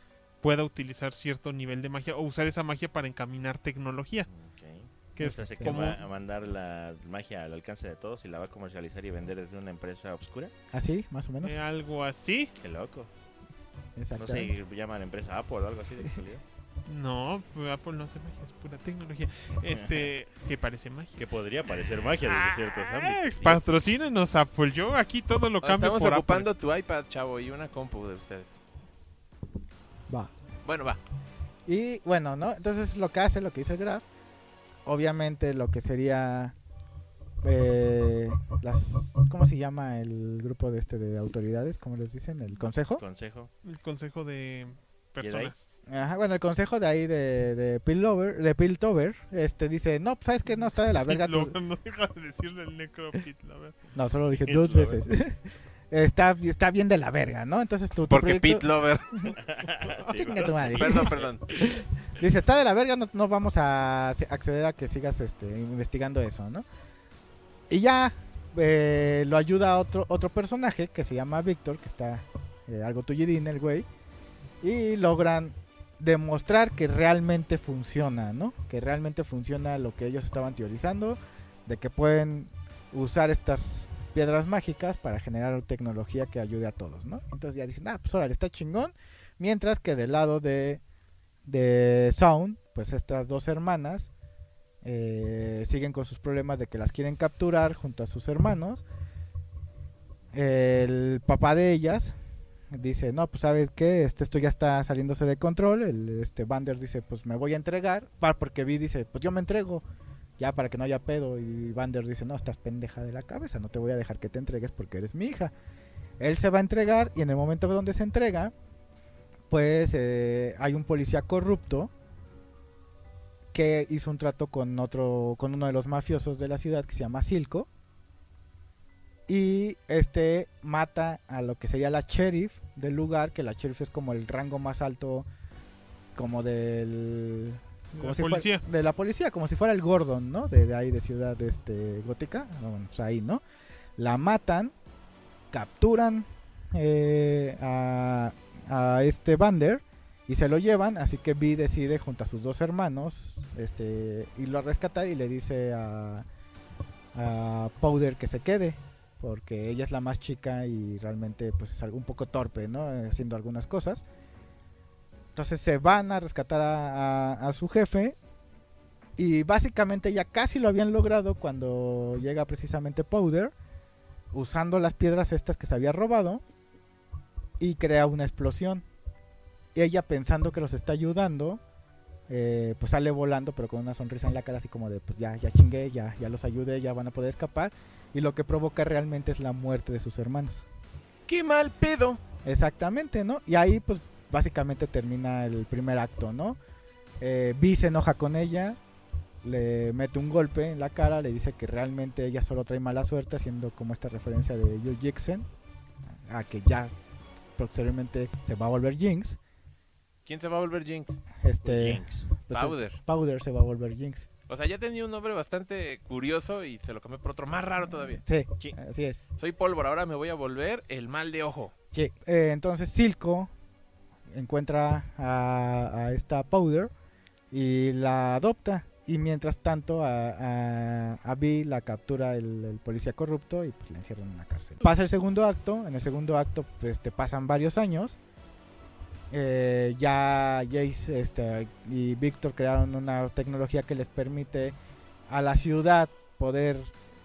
pueda utilizar cierto nivel de magia o usar esa magia para encaminar tecnología. Que O es Entonces se como- va a mandar la magia al alcance de todos y la va a comercializar y vender desde una empresa obscura. Así, más o menos. eh, algo así. Qué loco. No Exactamente. sé, llama a la empresa Apple o algo así de casualidad. No, pues, Apple no hace magia, es pura tecnología. Este, que parece magia. Que podría parecer magia desde ciertos ámbitos. Ah, Patrocínenos Apple, yo aquí todo lo cambio Ah, Estamos por Apple. ocupando tu iPad, chavo, y una compu de ustedes. Va. Bueno, va. Y bueno, ¿no? Entonces lo que hace, lo que hizo el Graf, obviamente lo que sería... eh, las, ¿Cómo se llama el grupo de este de autoridades? ¿Cómo les dicen? ¿El consejo? Consejo. El consejo de personas. Ajá, bueno, el consejo de ahí de, de Piltover, de Piltover, este dice, no, sabes que no está de la verga. Lo- tu- no deja de decirle el necropit, la verdad. No, solo lo dije dos Piltover. veces. está, está bien de la verga, ¿no? Entonces tu, tu Porque proyecto- Pit Lover. Sí, Ah, Chinga tu madre. Perdón, perdón. Dice, está de la verga, no, no vamos a ac- acceder a que sigas este, investigando eso, ¿no? Y ya eh, lo ayuda otro, otro personaje que se llama Víctor, que está eh, algo tullidín el güey. Y logran demostrar que realmente funciona, ¿no? Que realmente funciona lo que ellos estaban teorizando, de que pueden usar estas piedras mágicas para generar tecnología que ayude a todos, ¿no? Entonces ya dicen, ah, pues órale, está chingón. Mientras que del lado de de Sound, pues estas dos hermanas eh, siguen con sus problemas de que las quieren capturar junto a sus hermanos. El papá de ellas dice, no, pues sabes qué, este, esto ya está saliéndose de control. El, este Bander dice, pues me voy a entregar, para, porque Vi dice, pues yo me entrego, ya para que no haya pedo. Y Bander dice, no, estás pendeja de la cabeza, no te voy a dejar que te entregues porque eres mi hija. Él se va a entregar y en el momento donde se entrega, pues eh, hay un policía corrupto que hizo un trato con otro, con uno de los mafiosos de la ciudad que se llama Silco. Y este mata a lo que sería la sheriff del lugar, que la sheriff es como el rango más alto, como del. De como la si fuera- policía. de la policía, como si fuera el Gordon, ¿no? De, de ahí, de Ciudad este, Gótica. No, bueno, pues ahí, ¿no? La matan, capturan eh, a, a este Bander y se lo llevan, así que Vi decide junto a sus dos hermanos este irlo a rescatar y le dice a, a Powder que se quede porque ella es la más chica y realmente pues es algo un poco torpe, ¿no? Haciendo algunas cosas. Entonces se van a rescatar a, a- a su jefe y básicamente ya casi lo habían logrado cuando llega precisamente Powder usando las piedras estas que se había robado y crea una explosión. Ella pensando que los está ayudando, eh, pues sale volando pero con una sonrisa en la cara así como de pues ya, ya chingué, ya, ya los ayudé, ya van a poder escapar y lo que provoca realmente es la muerte de sus hermanos. ¡Qué mal pedo! Exactamente, ¿no? Y ahí, pues, básicamente termina el primer acto, ¿no? Eh, Vi se enoja con ella, le mete un golpe en la cara, le dice que realmente ella solo trae mala suerte, haciendo como esta referencia de Joe Jackson, a que ya posteriormente se va a volver Jinx. ¿Quién se va a volver Jinx? Este, Jinx. pues, Powder. Powder se va a volver Jinx. O sea, ya tenía un nombre bastante curioso y se lo cambié por otro más raro todavía. Sí, Sí. así es. Soy pólvora, ahora me voy a volver el mal de ojo. Sí, eh, entonces Silco encuentra a, a esta Powder y la adopta. Y mientras tanto a, a, a Vi la captura el, el policía corrupto y pues la encierra en una cárcel. Pasa el segundo acto, en el segundo acto pues, te pasan varios años. Eh, ya Jace este, y Víctor crearon una tecnología que les permite a la ciudad poder